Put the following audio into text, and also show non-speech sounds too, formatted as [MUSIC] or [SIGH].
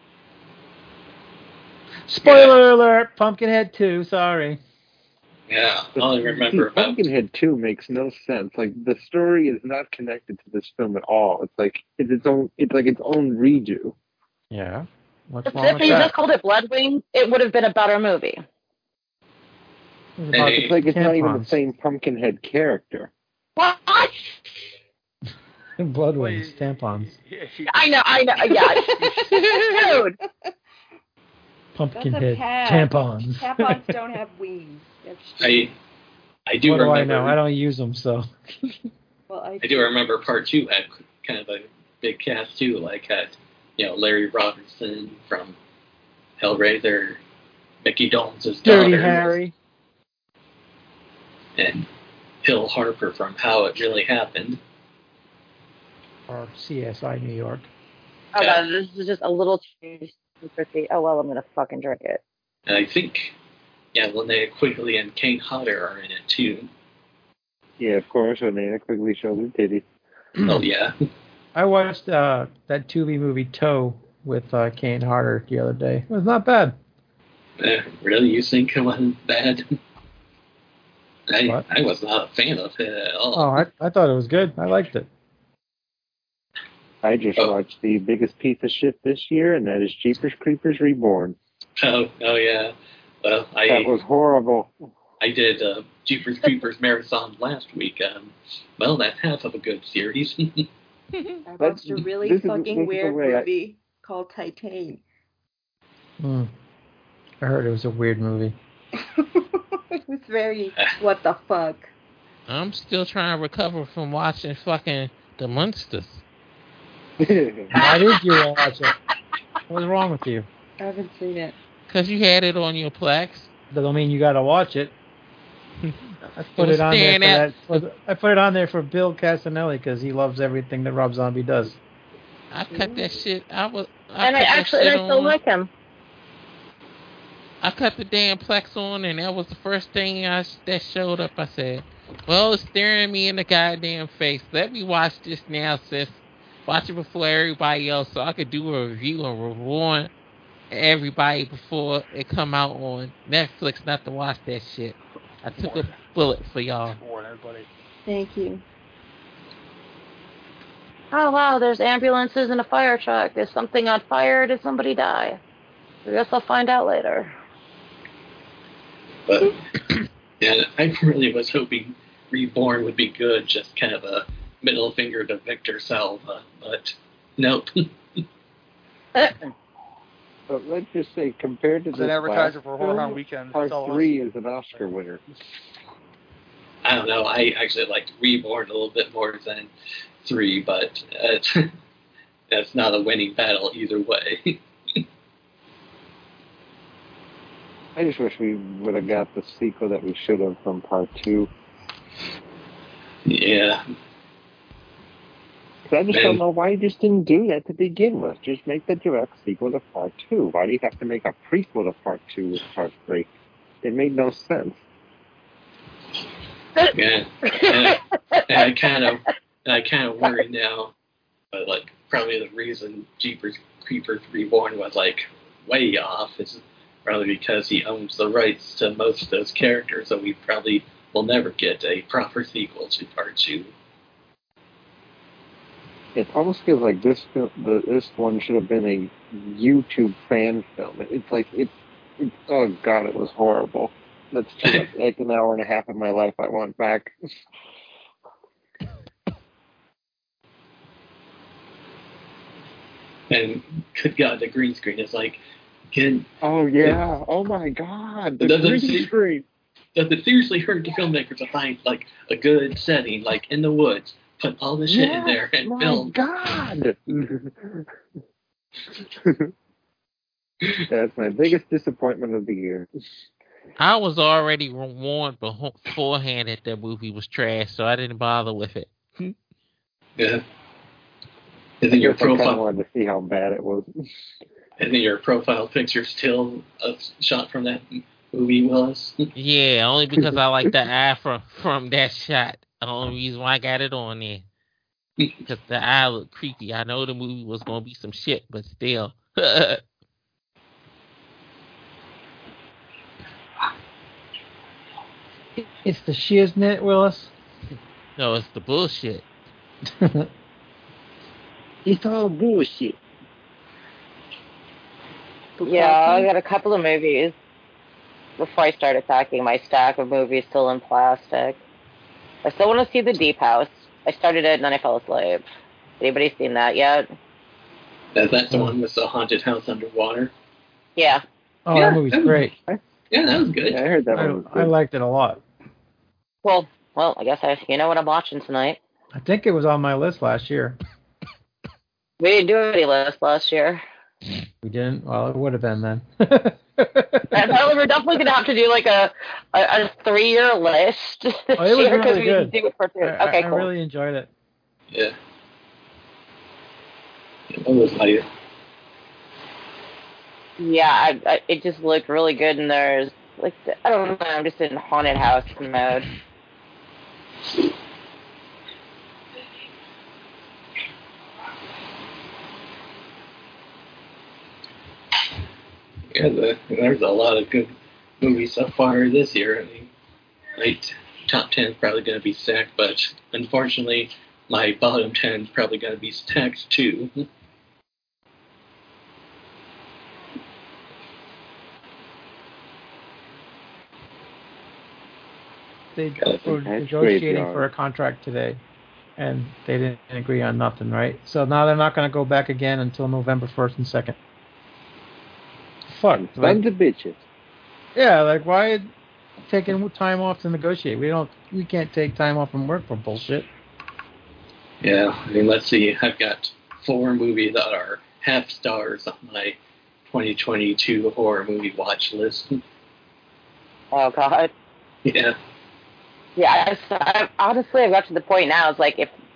Spoiler alert! Pumpkinhead 2, sorry. Yeah, all [LAUGHS] I remember about Pumpkinhead Two makes no sense. Like the story is not connected to this film at all. It's like it's its own. It's like its own redo. Yeah. What's If wrong with Disney that? just called it Bloodwing, it would have been a better movie. It was about It's like it's not even the Tampons. same Pumpkinhead character. What? the blood wings, tampons, [LAUGHS] Yeah, he- I know, I know. Yeah. Dude. pumpkin That's a head, pad. tampons. [LAUGHS] Tampons don't have wings. That's I. true. I do what do I know? remember. I don't use them, so. well, I, I do remember part two had kind of a big cast too, like had you know Larry Robertson from Hellraiser, Mickey Dolenz' Dirty daughter, Harry. and Hill Harper from How It Really Happened. Or CSI New York. Oh god, this is just a little too tricky. Oh well, I'm gonna fucking drink it. And I think yeah, Linnea Quigley and Kane Hodder are in it too. Yeah, of course. When Anna quickly shows her titty. Hmm. oh yeah, I watched uh, that Tubi movie Toe with uh, Kane Harder the other day. It was not bad. Eh, really? You think it wasn't bad? [LAUGHS] I What? I was not a fan of it at all. Oh, I, I thought it was good. I liked it. I just Oh. watched the biggest piece of shit this year, and that is Jeepers Creepers Reborn. Oh, oh yeah. Well, I That was horrible. [LAUGHS] I did uh, Jeepers Creepers marathon last week. Um, well, that's half of a good series. [LAUGHS] I That's- watched a really this is- fucking this is the weird way I- movie called Titan. [LAUGHS] Hmm. I heard it was a weird movie. it was very what the fuck. I'm still trying to recover from watching fucking The Munsters. Why did you watch it? What's wrong with you? I haven't seen it. Because you had it on your Plex. Doesn't mean you got to watch it. I put it was on there for staring at- that. was- I put it on there for Bill Castanelli because he loves everything that Rob Zombie does. I cut that shit. I was. I Mm-hmm. and I cut that actually, shit and I still on- like him. I cut the damn Plex on, and that was the first thing I, that showed up. I said, "Well, it's staring me in the goddamn face. Let me watch this now, sis. Watch it before everybody else, so I could do a review and reward everybody before it come out on Netflix. Not to watch that shit. I took a bullet for y'all. Warn everybody. Thank you. Oh wow, there's ambulances and a fire truck. There's something on fire. Did somebody die? I guess I'll find out [LAUGHS] later. but yeah, I really was hoping Reborn would be good, just kind of a middle finger to Victor Salva. But nope. [LAUGHS] But let's just say, compared to It's this an last advertiser for Horror Hound Weekend. part That's all it was. three is an Oscar winner. I don't know. I actually liked Reborn a little bit more than three, but uh, [LAUGHS] that's not a winning battle either way. [LAUGHS] I just wish we would have got the sequel that we should have from part two. yeah. 'Cause I just don't know why you just didn't do that to begin with. Just make the direct sequel to part two. Why do you have to make a prequel to part two with part three? It made no sense. Yeah. and I kind of and I kind of worry now, but like probably the reason Jeepers Creepers Reborn was like way off is probably because he owns the rights to most of those characters, so we probably will never get a proper sequel to Part Two. it almost feels like this film, the, this one should have been a YouTube fan film. It's like it, it oh god, it was horrible. That's [LAUGHS] too much, like an hour and a half of my life I want back. And good God, the green screen is like, can Oh yeah, oh my god, the It doesn't green seem- screen. does it seriously hurt the filmmaker to find like a good setting, like in the woods, put all this shit in there Yes, and my film? god. [LAUGHS] That's my biggest disappointment of the year. I was already warned beho- beforehand that that movie was trash, so I didn't bother with it. Yeah. And then your I kind of profile, wanted to see how bad it [LAUGHS] was. and then your profile picture still a shot from that movie was. Yeah, only because I [LAUGHS] like the eye from from that shot. The only reason why I got it on there Mm. because the eye looked creepy. I know the movie was gonna be some shit, but still. [LAUGHS] It's the she, isn't it, Willis? No, it's [LAUGHS] the bullshit. It's all bullshit. Yeah, I got a couple of movies before I start attacking my stack of movies still in plastic. I still want to see The Deep House. I started it and then I fell asleep. Anybody seen that yet? Is that the one with the haunted house underwater? Yeah. Oh, Yeah, that movie's that was- great. Yeah, that was good. Yeah, I heard that I, one. Was I good. liked it a lot. Well, well, I guess I, you know what I'm watching tonight. I think it was on my list last year. We didn't do any list last year. We didn't. Well, it would have been then. [LAUGHS] And so we're definitely gonna have to do like a a, a three year list this Oh, it was year really we didn't good. do it for two. I, I- okay, I cool. really enjoyed it. Yeah. It was like Yeah, I, I, it just looked really good, and there's like I don't know, I'm just in haunted house mode. yeah, the, there's a lot of good movies so far this year. I mean, my t- top ten is probably going to be stacked, but unfortunately, my bottom ten is probably going to be stacked too. They That's were graveyard. negotiating for a contract today, and they didn't agree on nothing, right? So now they're not going to go back again until November 1st and 2nd. Fuck. Like, Sons of bitches. yeah, like why taking time off to negotiate? We don't. We can't take time off from work for bullshit. Yeah, I mean, let's see. I've got four movies that are half stars on my 2022 horror movie watch list. [LAUGHS] Oh God. yeah, Yeah, I, I, honestly, I've got to the point now. It's like if